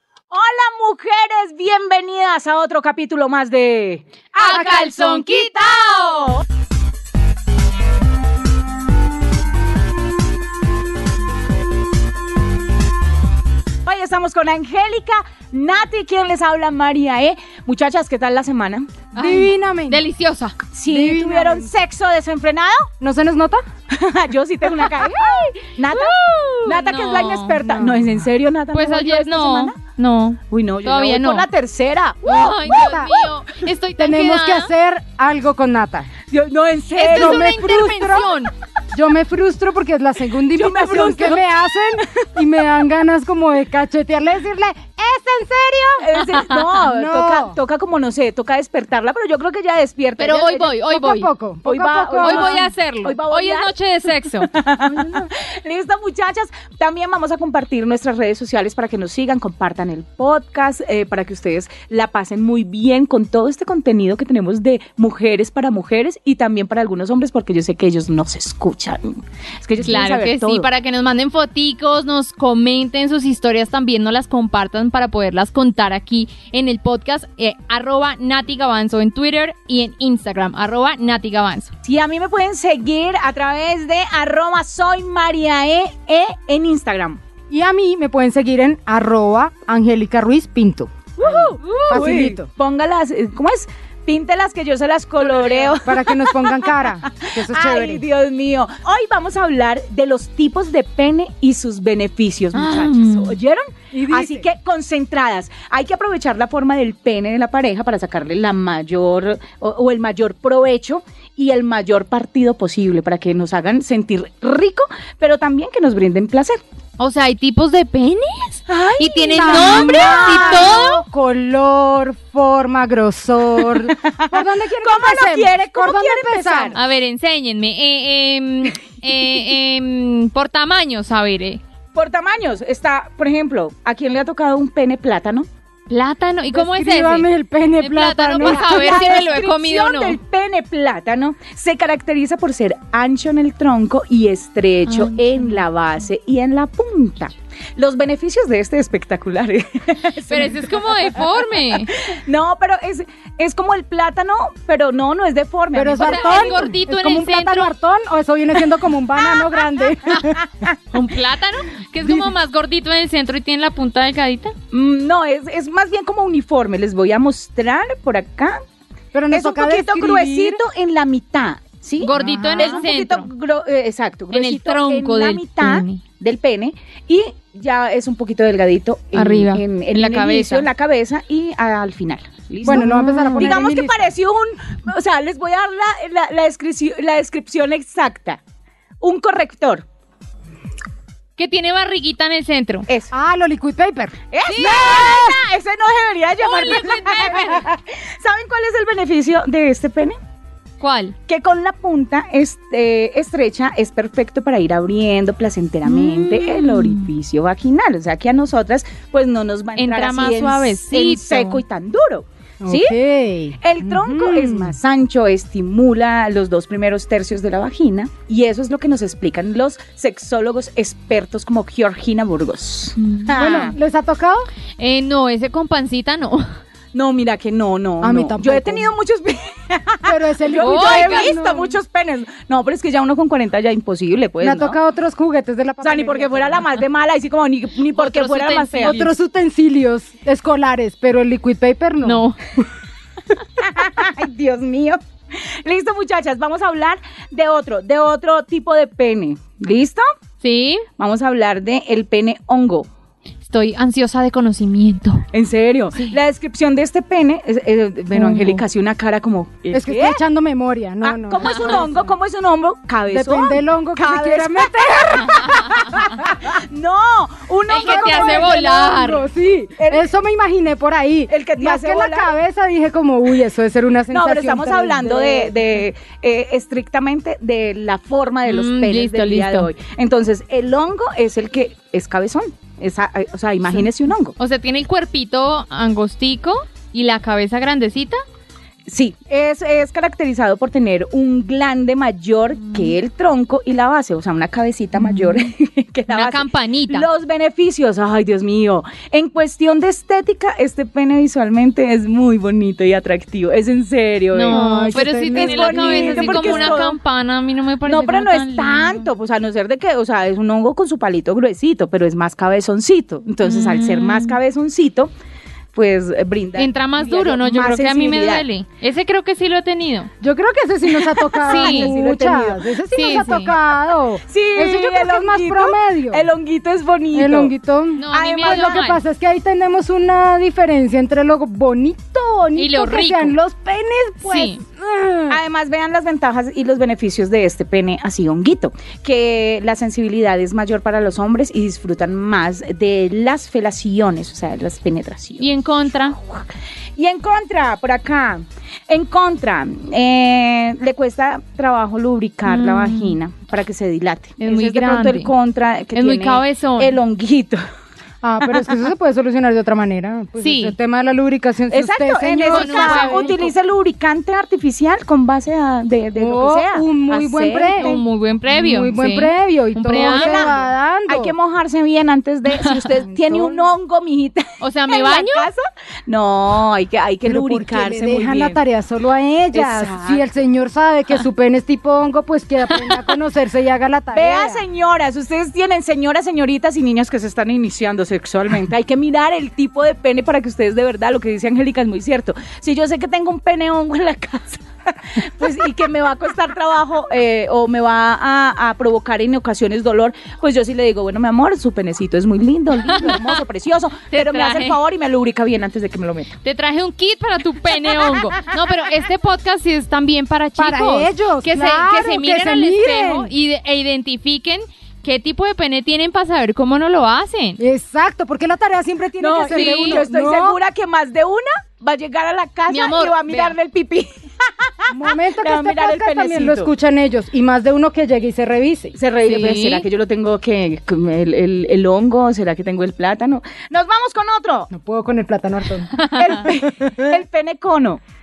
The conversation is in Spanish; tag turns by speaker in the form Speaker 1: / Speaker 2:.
Speaker 1: Hola mujeres, bienvenidas a otro capítulo más de
Speaker 2: ¡A calzón quitao!
Speaker 1: Hoy estamos con Angélica, Nati, quien les habla María, ¿eh? Muchachas, ¿qué tal la semana?
Speaker 2: Ay, Deliciosa.
Speaker 1: Si
Speaker 2: Divina,
Speaker 1: tuvieron sexo desenfrenado,
Speaker 3: ¿No se nos nota?
Speaker 1: yo sí tengo una cara. ¡Ay! Nata, Nata que es la
Speaker 2: Uh, no,
Speaker 1: inexperta. No,
Speaker 3: no.
Speaker 1: ¿es en serio, Nata?
Speaker 2: Pues
Speaker 1: ¿No volvió
Speaker 2: ayer
Speaker 1: esta
Speaker 2: no.
Speaker 1: semana?
Speaker 2: No.
Speaker 1: Uy, no, yo ya
Speaker 2: Todavía
Speaker 1: voy
Speaker 2: no.
Speaker 1: por la tercera. ¡Uh!
Speaker 2: Ay,
Speaker 1: ¡Nata!
Speaker 2: Dios mío. Estoy tan
Speaker 3: Tenemos que
Speaker 2: quedada.
Speaker 3: hacer algo con Nata.
Speaker 1: Dios, no, en
Speaker 2: Esto es
Speaker 1: serio.
Speaker 2: una
Speaker 3: me frustro.
Speaker 2: intervención.
Speaker 3: Yo me frustro porque es la segunda
Speaker 1: Yo me
Speaker 3: invitación que
Speaker 1: frustro.
Speaker 3: me hacen y me dan ganas como de cachetearle, decirle, ¿es en serio?
Speaker 1: Es en- no,
Speaker 3: No.
Speaker 1: Toca, toca como no sé, toca despertarla, pero yo creo que ya despierta.
Speaker 2: Pero
Speaker 1: Ella-
Speaker 2: hoy voy, hoy
Speaker 3: poco
Speaker 2: voy.
Speaker 3: a poco, poco
Speaker 1: Hoy
Speaker 3: a
Speaker 1: va-
Speaker 3: poco.
Speaker 1: hoy
Speaker 2: Hoy
Speaker 1: va-
Speaker 2: voy a hacerlo.
Speaker 1: Hoy va a
Speaker 2: Hoy es
Speaker 1: bailar.
Speaker 2: noche de sexo.
Speaker 1: Listo, muchachas. También vamos a compartir nuestras redes sociales para que nos sigan, compartan el podcast, eh, para que ustedes la pasen muy bien con todo este contenido que tenemos de mujeres para mujeres y también para algunos hombres, porque yo sé que ellos nos escuchan. Es que ellos quieren
Speaker 2: Claro
Speaker 1: saber
Speaker 2: que sí,
Speaker 1: todo.
Speaker 2: para que nos manden foticos, nos comenten sus historias también, nos las compartan para poderlas contar aquí en el podcast, eh, arroba Nati Gavanzo en Twitter y en Instagram, arroba Nati Gavanzo.
Speaker 1: Y a mí me pueden seguir a través de arroba soy Mariae E en Instagram.
Speaker 3: Y a mí me pueden seguir en arroba Angélica Ruiz Pinto. Facilito.
Speaker 1: Uy, póngalas, eh, ¿cómo es? Píntelas que yo se las coloreo.
Speaker 3: Para que nos pongan cara. que eso es
Speaker 1: Ay,
Speaker 3: chévere.
Speaker 1: Dios mío. Hoy vamos a hablar de los tipos de pene y sus beneficios,
Speaker 2: Ah.
Speaker 1: muchachos. ¿Oyeron?
Speaker 3: Y dice-
Speaker 1: Así que concentradas. Hay que aprovechar la forma del pene de la pareja para sacarle la mayor o, o el mayor provecho y el mayor partido posible para que nos hagan sentir rico, pero también que nos brinden placer.
Speaker 2: O sea, hay tipos de penes
Speaker 1: Ay,
Speaker 2: y tienen
Speaker 3: Tamaño,
Speaker 2: nombres y todo.
Speaker 3: Color, forma, grosor. ¿Por dónde quiere
Speaker 1: ¿Cómo lo
Speaker 3: que empecemos?
Speaker 1: quiere?
Speaker 3: ¿Por
Speaker 1: ¿Cómo
Speaker 3: dónde
Speaker 1: quiere empezar?
Speaker 3: empezar?
Speaker 2: A ver, enséñenme. Eh, em, eh, em, por tamaños, a ver. eh.
Speaker 1: por tamaños está, por ejemplo, ¿a quién le ha tocado un pene plátano?
Speaker 2: Plátano. ¿Y cómo es ese?
Speaker 3: Escríbame el pene
Speaker 2: El plátano,
Speaker 3: plátano.
Speaker 2: por A ver
Speaker 1: La
Speaker 2: si me lo he comido o
Speaker 1: descripción
Speaker 2: no.
Speaker 1: del pene plátano se caracteriza por ser ancho en el tronco y estrecho
Speaker 2: Ancho.
Speaker 1: en la base y en la punta. Los beneficios de este espectacular. ¿eh?
Speaker 2: Pero ese es como deforme.
Speaker 1: No, pero es, es como el plátano, pero no, no es deforme.
Speaker 3: Pero
Speaker 1: A
Speaker 3: es
Speaker 1: mí-
Speaker 2: sea,
Speaker 3: hartón.
Speaker 2: el gordito
Speaker 3: ¿Es
Speaker 2: en
Speaker 3: como
Speaker 2: el
Speaker 3: un plátano
Speaker 2: centro.
Speaker 3: hartón o eso viene siendo como un banano grande.
Speaker 2: Un plátano, que es como más gordito en el centro y tiene la punta delgadita.
Speaker 1: Mm, no, es, es más bien como uniforme. Les voy a mostrar por acá.
Speaker 3: Pero nos
Speaker 1: Es un
Speaker 3: toca
Speaker 1: poquito
Speaker 3: describir-
Speaker 1: gruesito en la mitad, ¿sí? Ah,
Speaker 2: Gordito en
Speaker 1: es
Speaker 2: el
Speaker 1: un poquito
Speaker 2: centro.
Speaker 1: gro- eh, exacto,
Speaker 2: En el
Speaker 1: gruesito
Speaker 2: tronco
Speaker 1: en la
Speaker 2: del
Speaker 1: mitad
Speaker 2: pene.
Speaker 1: del pene y ya es un poquito delgadito en,
Speaker 2: Arriba,
Speaker 1: en,
Speaker 2: en la
Speaker 1: el
Speaker 2: cabeza.
Speaker 1: inicio, en la cabeza y a- al final. ¿Listo?
Speaker 3: Bueno, no va a empezar a poner
Speaker 1: digamos
Speaker 3: en
Speaker 1: que
Speaker 3: mi lista.
Speaker 1: pareció un, o sea, les voy a dar la, la- la descripción, la descripción exacta, un corrector,
Speaker 2: Que tiene barriguita en el centro.
Speaker 1: eso.
Speaker 3: Ah, lo liquid paper.
Speaker 1: ¡Es- ¡Esa! Ese no debería llamar.
Speaker 2: liquid paper.
Speaker 1: ¿Saben cuál es el beneficio de este pene?
Speaker 2: ¿Cuál?
Speaker 1: que con la punta este, estrecha es perfecto para ir abriendo placenteramente
Speaker 2: Mm.
Speaker 1: el orificio vaginal. O sea que a nosotras pues no nos va a entrar
Speaker 2: Entra
Speaker 1: así
Speaker 2: más
Speaker 1: en-
Speaker 2: suavecito.
Speaker 1: en seco y tan duro. ¿Sí?
Speaker 3: Ok.
Speaker 1: El tronco
Speaker 3: Ujú.
Speaker 1: es más ancho, estimula los dos primeros tercios de la vagina y eso es lo que nos explican los sexólogos expertos como Georgina Burgos.
Speaker 3: Bueno,
Speaker 1: Ah.
Speaker 3: ¿les ha tocado?
Speaker 2: Eh, no, ese con pancita no.
Speaker 1: No, mira que no, no.
Speaker 3: A
Speaker 1: no.
Speaker 3: mí
Speaker 1: Yo
Speaker 3: tampoco.
Speaker 1: he tenido muchos pe-
Speaker 3: Pero es el
Speaker 1: yo, yo
Speaker 3: Oiga,
Speaker 1: he visto
Speaker 3: no.
Speaker 1: muchos penes. No, pero es que ya uno con 40 ya imposible, pues.
Speaker 3: Le ha
Speaker 1: ¿no?
Speaker 3: tocado otros juguetes de la
Speaker 1: O sea, ni porque
Speaker 3: papelería.
Speaker 1: fuera la más de mala, así como ni, ni porque
Speaker 2: Otros
Speaker 1: fuera la más fea.
Speaker 2: utensilios.
Speaker 3: Otros utensilios escolares, pero el liquid paper no.
Speaker 2: No.
Speaker 1: Ay, Dios mío. Listo, muchachas, vamos a hablar de otro, de otro tipo de pene. ¿Listo?
Speaker 2: Sí,
Speaker 1: Vamos a hablar de el pene hongo.
Speaker 2: estoy ansiosa de conocimiento.
Speaker 1: En serio. La descripción de este pene, es, eh, bueno,
Speaker 2: Hongo.
Speaker 1: Angélica hace una cara como.
Speaker 3: Es que
Speaker 1: ¿qué?
Speaker 3: estoy echando memoria. No,
Speaker 1: Ah,
Speaker 3: no.
Speaker 1: ¿Cómo
Speaker 3: no.
Speaker 1: es un hongo? ¿Cómo es un hongo? Cabezón.
Speaker 3: Depende del hongo que se
Speaker 1: Cabezón.
Speaker 3: quiera meter.
Speaker 1: No, un
Speaker 2: El
Speaker 1: hongo.
Speaker 2: que te
Speaker 1: no
Speaker 2: hace
Speaker 1: es-
Speaker 2: volar.
Speaker 3: hongo, sí.
Speaker 1: El-
Speaker 3: eso me imaginé por ahí.
Speaker 1: El que te
Speaker 3: Más
Speaker 1: hace
Speaker 3: que
Speaker 1: volar.
Speaker 3: la cabeza dije como, uy, eso debe ser una sensación.
Speaker 1: No, pero estamos
Speaker 3: tremenda.
Speaker 1: hablando de, de, eh, estrictamente de la forma de los
Speaker 2: Mm,
Speaker 1: penes
Speaker 2: listo,
Speaker 1: del día de
Speaker 2: listo.
Speaker 1: hoy. Entonces, el hongo es el que es cabezón. Esa- eh, o sea, imagínese un hongo.
Speaker 2: O sea, tiene el cuerpito angostico y la cabeza grandecita.
Speaker 1: Sí, es, es caracterizado por tener un glande mayor
Speaker 2: Mm.
Speaker 1: que el tronco y la base, o sea, una cabecita mayor que la
Speaker 2: Una
Speaker 1: base.
Speaker 2: campanita.
Speaker 1: Los beneficios, ay Dios mío. En cuestión de estética, este pene visualmente es muy bonito y atractivo. Es en serio. ¿eh?
Speaker 2: No,
Speaker 3: Ay, qué
Speaker 2: pero sí
Speaker 3: pena.
Speaker 2: tiene
Speaker 1: Es
Speaker 2: la
Speaker 1: bonito,
Speaker 2: cabeza así
Speaker 1: porque
Speaker 2: como
Speaker 1: es
Speaker 2: una
Speaker 1: todo-
Speaker 2: campana, a mí no me parece
Speaker 1: No, pero
Speaker 2: como
Speaker 1: no
Speaker 2: tan
Speaker 1: es tanto,
Speaker 2: lindo.
Speaker 1: pues a no ser de que, o sea, es un hongo con su palito gruesito, pero es más cabezoncito. Entonces, al ser más
Speaker 2: Mm.
Speaker 1: cabezoncito, pues eh, brinda.
Speaker 2: Entra más
Speaker 1: diría
Speaker 2: duro, ¿no? Yo
Speaker 1: más
Speaker 2: creo que a mí me
Speaker 1: sensibilidad.
Speaker 2: duele. Ese creo que sí lo he tenido.
Speaker 3: Yo creo que ese sí nos ha tocado
Speaker 2: Sí.
Speaker 3: sí, muchas. Ese sí,
Speaker 2: Sí,
Speaker 3: nos ha
Speaker 2: sí.
Speaker 3: tocado.
Speaker 1: Sí,
Speaker 3: Eso yo creo
Speaker 1: el
Speaker 3: que es más
Speaker 1: honguito,
Speaker 3: promedio.
Speaker 1: El honguito es bonito.
Speaker 3: El honguito.
Speaker 2: No, a mí me ha
Speaker 3: Pues
Speaker 2: ido
Speaker 3: lo que
Speaker 2: mal.
Speaker 3: pasa es que ahí tenemos una diferencia entre lo bonito, bonito
Speaker 2: Y lo
Speaker 3: que
Speaker 2: rico.
Speaker 3: sean los penes, pues.
Speaker 2: Sí.
Speaker 3: ah,
Speaker 1: Además, vean las ventajas y los beneficios de este pene así honguito, que la sensibilidad es mayor para los hombres y disfrutan más de las felaciones, o sea, de las penetraciones.
Speaker 2: Y en contra,
Speaker 1: Y en contra, por acá, en contra, eh, le cuesta trabajo lubricar la
Speaker 2: Mm.
Speaker 1: vagina para que se dilate. Ese
Speaker 2: muy
Speaker 1: de pronto
Speaker 2: grande.
Speaker 1: el contra que
Speaker 2: es muy
Speaker 1: tiene
Speaker 2: cabezón.
Speaker 1: el honguito.
Speaker 3: Ah, pero es que eso se puede solucionar de otra manera. Pues
Speaker 2: Sí.
Speaker 3: El tema de la lubricación. si
Speaker 1: Exacto,
Speaker 3: usted,
Speaker 1: en
Speaker 3: señor,
Speaker 1: ese
Speaker 2: con un
Speaker 1: caso
Speaker 2: huevo.
Speaker 1: utiliza lubricante artificial con base a- de, de lo
Speaker 3: Oh,
Speaker 1: que sea.
Speaker 3: un muy buen
Speaker 1: aceite.
Speaker 3: pre-
Speaker 2: un muy buen previo.
Speaker 3: Muy buen
Speaker 2: sí.
Speaker 3: previo y
Speaker 2: Un
Speaker 3: todo se
Speaker 2: preámbulo.
Speaker 3: va dando.
Speaker 1: Hay que mojarse bien antes de, si usted tiene un hongo, mijita,
Speaker 2: O sea,
Speaker 1: en
Speaker 2: ¿me
Speaker 1: la
Speaker 2: baño?
Speaker 1: casa, no, hay que, hay que
Speaker 3: Pero ¿por qué
Speaker 1: lubricarse
Speaker 3: le
Speaker 1: muy
Speaker 3: dejan la
Speaker 1: bien.
Speaker 3: tarea solo a ellas.
Speaker 1: Exacto.
Speaker 3: Si el señor sabe que su pene es tipo hongo, pues que aprenda a conocerse y haga la tarea.
Speaker 1: Vea, señoras, ustedes tienen señoras, señoritas y niñas que se están iniciando sexualmente. Hay que mirar el tipo de pene para que ustedes de verdad, lo que dice Angélica es muy cierto. Si yo sé que tengo un pene hongo en la casa, pues y que me va a costar trabajo eh, o me va a, a provocar en ocasiones dolor, pues yo sí le digo, bueno, mi amor, su penecito es muy lindo, lindo, hermoso, precioso, pero me hace el
Speaker 2: traje.
Speaker 1: favor y me lubrica bien antes de que me lo meta.
Speaker 2: Te traje un kit para tu pene hongo. No, pero este podcast sí es también para chicos.
Speaker 3: Para ellos,
Speaker 2: que
Speaker 3: claro,
Speaker 2: se, que se
Speaker 3: que
Speaker 2: miren
Speaker 3: se
Speaker 2: al
Speaker 3: miren.
Speaker 2: espejo y de- e identifiquen qué tipo de pene tienen para saber cómo no lo hacen.
Speaker 3: Exacto, porque la tarea siempre tiene que ser
Speaker 2: sí,
Speaker 3: de uno.
Speaker 1: yo estoy
Speaker 3: No,
Speaker 1: segura que más de una va a llegar a la casa
Speaker 2: Mi amor,
Speaker 1: y va a mirarle el pipí.
Speaker 3: Momento
Speaker 1: Le
Speaker 3: que
Speaker 1: va a
Speaker 3: este
Speaker 1: mirar el
Speaker 3: podcast también lo
Speaker 1: penecito.
Speaker 3: escuchan ellos y más de uno que llegue y se revise.
Speaker 1: Se reí,
Speaker 2: Sí.
Speaker 1: pero ¿será que yo lo tengo que, que el, el- el hongo? ¿Será que tengo el plátano? Nos vamos con otro.
Speaker 3: No puedo con el plátano hartón.
Speaker 1: El, pe- el pene cono.